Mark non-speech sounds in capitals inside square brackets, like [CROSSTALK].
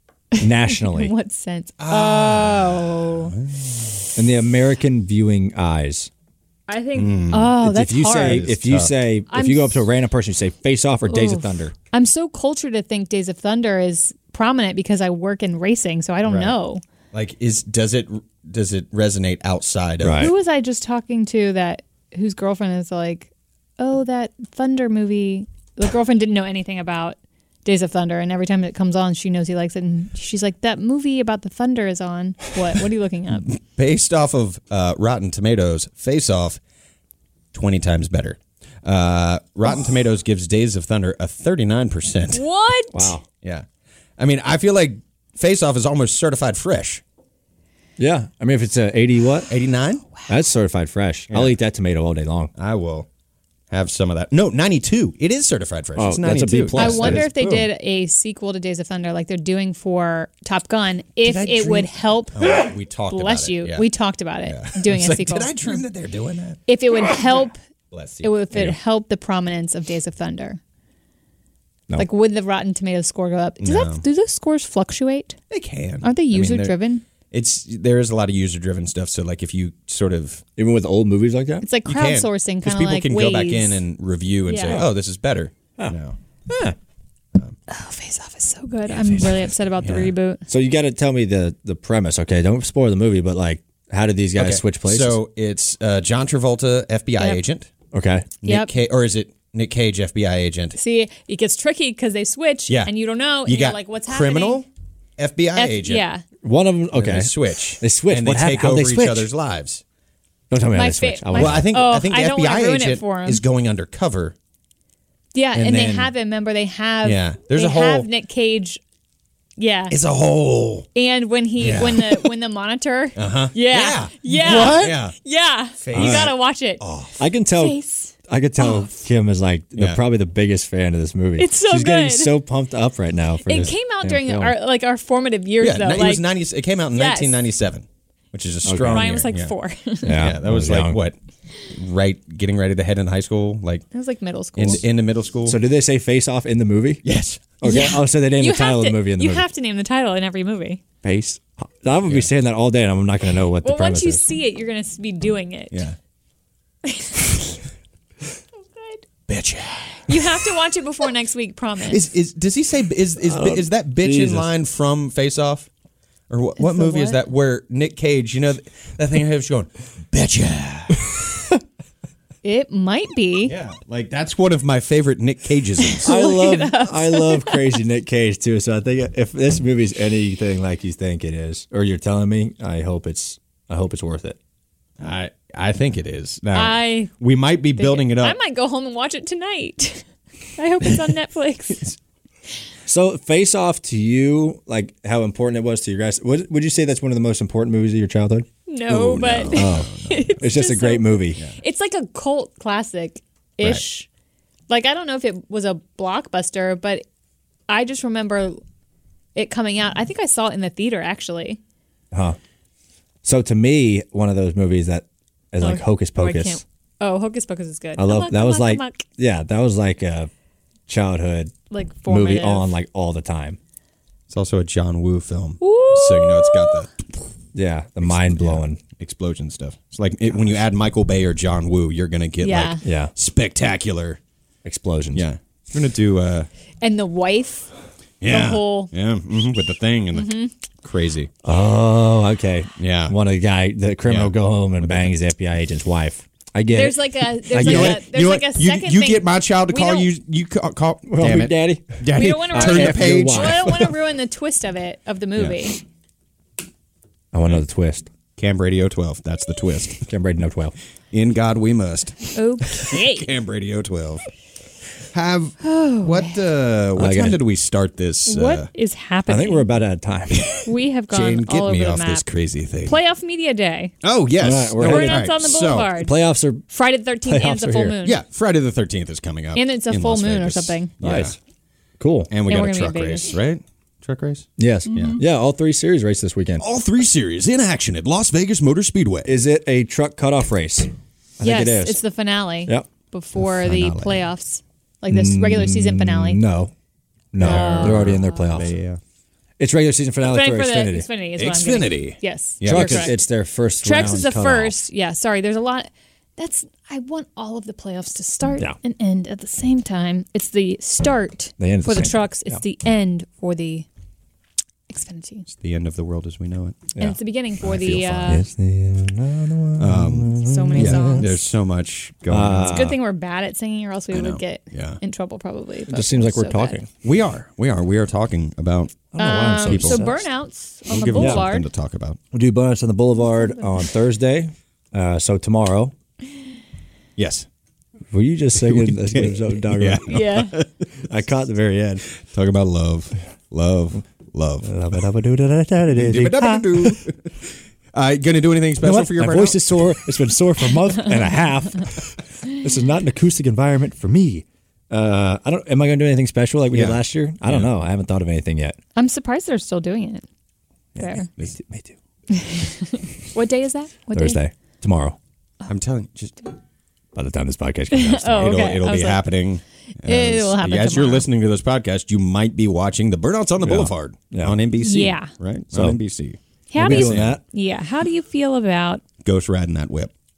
Nationally, "Ah." Oh. In what sense? in the American viewing eyes. I think. Mm. Oh, It's- that's if you hard. say That is if you tough. say if I'm you go up to a s- random person, you say Face Off or Days of Oof. Thunder. I'm so cultured to think Days of Thunder is prominent because I work in racing, so I don't know. Like, is does it does it resonate outside of Right. Who was I just talking to that whose girlfriend is like, oh, that Thunder movie? The girlfriend didn't know anything about Days of Thunder, and every time it comes on, she knows he likes it, and she's like, that movie about the thunder is on. What? What are you looking [LAUGHS] up? based off of uh, Rotten Tomatoes, Face Off, 20 times better. Uh, Rotten Tomatoes gives Days of Thunder a 39%. what? Yeah. I mean, I feel like Face Off is almost certified fresh. Yeah, I mean if it's a eighty what, 89? that's certified fresh. I'll eat that tomato all day long. I will have some of that. No, 92. It is certified fresh. Oh, it's that's a 92. B plus. I Yes, that wonder is- if they Boom. did a sequel to Days of Thunder like they're doing for Top Gun, if I it would dream- help. Oh, we talked Bless about it. you. Yeah. We talked about it doing It's a like, sequel. Did I dream that they're doing that? if [LAUGHS] it would help Bless it you. would if it help the prominence of Days of Thunder. No. Like would the Rotten Tomatoes score go up? Do that do those scores fluctuate? They can. Aren't they I mean, user they're- driven? It's there is a lot of user driven stuff. So like if you sort of Even with old movies like that. It's like You can, crowdsourcing 'cause kind of people like can ways. go back in and review and say, Yeah. "Oh, this is better." No. oh, Face Off is so good. I'm really upset about the reboot. So you got to tell me the the premise. Okay, don't spoil the movie, but like, how did these guys Okay, switch places? So it's uh, John Travolta, FBI Yep. agent. okay, Yep. Nick Ca- or is it Nick Cage, FBI agent? See, it gets tricky because they switch Yeah. and you don't know. You and you're got like what's criminal, happening. FBI F- agent. Yeah. one of them. And Okay, They switch. They switch. And What they happened? take How'd over they each switch? other's lives. don't tell me how My they fa- switch. I my- want Well, that. I think Oh, I think the I don't wanna FBI ruin it agent for 'em. is going undercover. Yeah, and, they then- have him. Remember, they have Yeah, there's they a whole- have Nick Cage. Yeah, It's a whole and when he Yeah. Uh-huh. when the when the [LAUGHS] monitor. Uh huh. Yeah. Yeah. Yeah. What? yeah. Yeah. You gotta watch it. I can tell. Face I could tell Kim is like the, Yeah. probably the biggest fan of this movie. It's so She's getting good. so pumped up right now. For It this came out damn during film. our like our formative years Yeah, though. ni- it like was ninety. It came out in Yes. 1997, which is a strong. Ryan year. was like Yeah. four. [LAUGHS] it yeah, Yeah, that was I like young. what, right? Getting ready to head in high school, like was like middle school. in into middle school. So did they say Face Off in the movie? yes, Okay. Oh, so they named the title have of to, the movie in the you movie. have to name the title in every movie. Face. Off. I would be saying that all day, and I'm not going to know what Well, the premise once you is. see it, you're gonna be doing it. yeah, Good. bitch. [LAUGHS] You have to watch it before next week. Promise. Is is does he say is is is that bitch Jesus. in line from Face Off? Or what, what the movie is what? that where Nick Cage, you know, that thing where he's going, betcha. it might be. Yeah, like that's one of my favorite Nick [LAUGHS] Cageisms. I love I love crazy Nick Cage too. So I think if this movie's anything like you think it is, or you're telling me, I hope it's I hope it's worth it. I I think it is. Now, I we might be building it I up. might go home and watch it tonight. [LAUGHS] I hope it's on [LAUGHS] Netflix. So face off to you, like how important it was to you guys. Would, would you say that's one of the most important movies of your childhood? No, but It's, just, a just great a- movie. It's like a cult classic ish. Like I don't know if it was a blockbuster, but I just remember it coming out. I think I saw it in the theater actually. So to me, one of those movies that is like Oh, Hocus or I Pocus. can't- Oh, Hocus Pocus is good. I love Come that on, was come on, like come on. yeah, that was like a childhood like movie formative. on like all the time. It's also a John Woo film. So you know it's got the Yeah, the mind blowing. explosion stuff. It's like it, when you add Michael Bay or John Woo, you're going to get Yeah. like Yeah, spectacular. explosions. Yeah. We're going to do uh and the wife. yeah. whole- Mm-hmm. Yeah, mhm, with the thing and the crazy. Oh, okay. Yeah. One of the guy, the criminal, Yeah. go home and bang his FBI agent's wife. I get There's it. like a there's You know like what? a there's You know like a what? You- second You, thing. get my child to We call don't- you. You call. call Call damn me it. daddy. Daddy, don't wanna turn ruin the it. page. Well, I don't want to [LAUGHS] ruin the twist of it of the movie. I want to know the twist. Cam Radio 12. That's the twist. Jim Brady, no twelve. In God we must. [LAUGHS] Okay. Cam Radio 12. [SIGHS] Have what? Uh, what I got time it. did we start this? Uh, Oh, what is I happening? think we're about out of [LAUGHS] time. we have gone Jane, get all over me the off map. this crazy thing. Playoff Media Day. oh yes, All right, we're All headed- right, Donuts on the so, Boulevard. Playoffs are Friday the thirteenth and Playoffs it's a are full here. moon. yeah, Friday the Thirteenth is coming up, And it's a in full Las moon or Vegas. something. Yeah. nice. Cool. and we And got we're a gonna truck be in Vegas. race, right? Truck race. Yes. Mm-hmm. Yeah. yeah. All three series race this weekend. All three series in action at Las Vegas Motor Speedway. Is it a truck cutoff race? I yes, think it is. it's the finale. Yep. Mm, Before the, playoffs, like this regular season finale. no. No, they're already in their playoffs. yeah. It's regular season finale Thank for, for the Xfinity. Xfinity is what I'm getting. Xfinity. Yes. Yeah, you're because correct. it's their first. Trex round is the cutoff. first. Yeah, sorry. There's a lot. That's I want all of the playoffs to start Yeah. and end at the same time. It's the start They end at for the the same trucks. time. It's the end for the Xfinity, The end of the world as we know it. Yeah. and it's the beginning for the. Feel Uh, fine. It's the end of the world. so many songs. There's so much going it's Uh, a on. good thing we're bad at singing, or else we would get Yeah. in trouble probably. It just seems like we're talking. We are. We are. We are talking about. I don't know why I'm Um, so obsessed. burnouts on We'll the give them something boulevard. to talk about. We'll do Burnouts on the Boulevard on Thursday. Uh, so tomorrow. Yes. Were you just singing? That's what I'm talking Yeah. about. [LAUGHS] Yeah, I caught the very end. Talk about love. Love. Love. uh, gonna [LAUGHS] uh, gonna do anything special for your My burnout? voice is sore. It's been sore for a month and a half. This is not an acoustic environment for me. Uh, I don't. Am I gonna do anything special like we did Yeah. last year? I don't know. I haven't thought of anything yet. I'm surprised they're still doing it. There. Me too. Me too. What day is that? What day? Thursday, tomorrow. I'm telling you, just By the time this podcast comes [LAUGHS] out, Oh, it'll, okay. it'll I be was like, happening. It'll happen As you're tomorrow. listening to this podcast, you might be watching the Burnouts on the Boulevard Yeah. on NBC. Yeah. Right? So- on NBC. How we'll do be you? doing that. Yeah. How do you feel about Ghost riding that whip.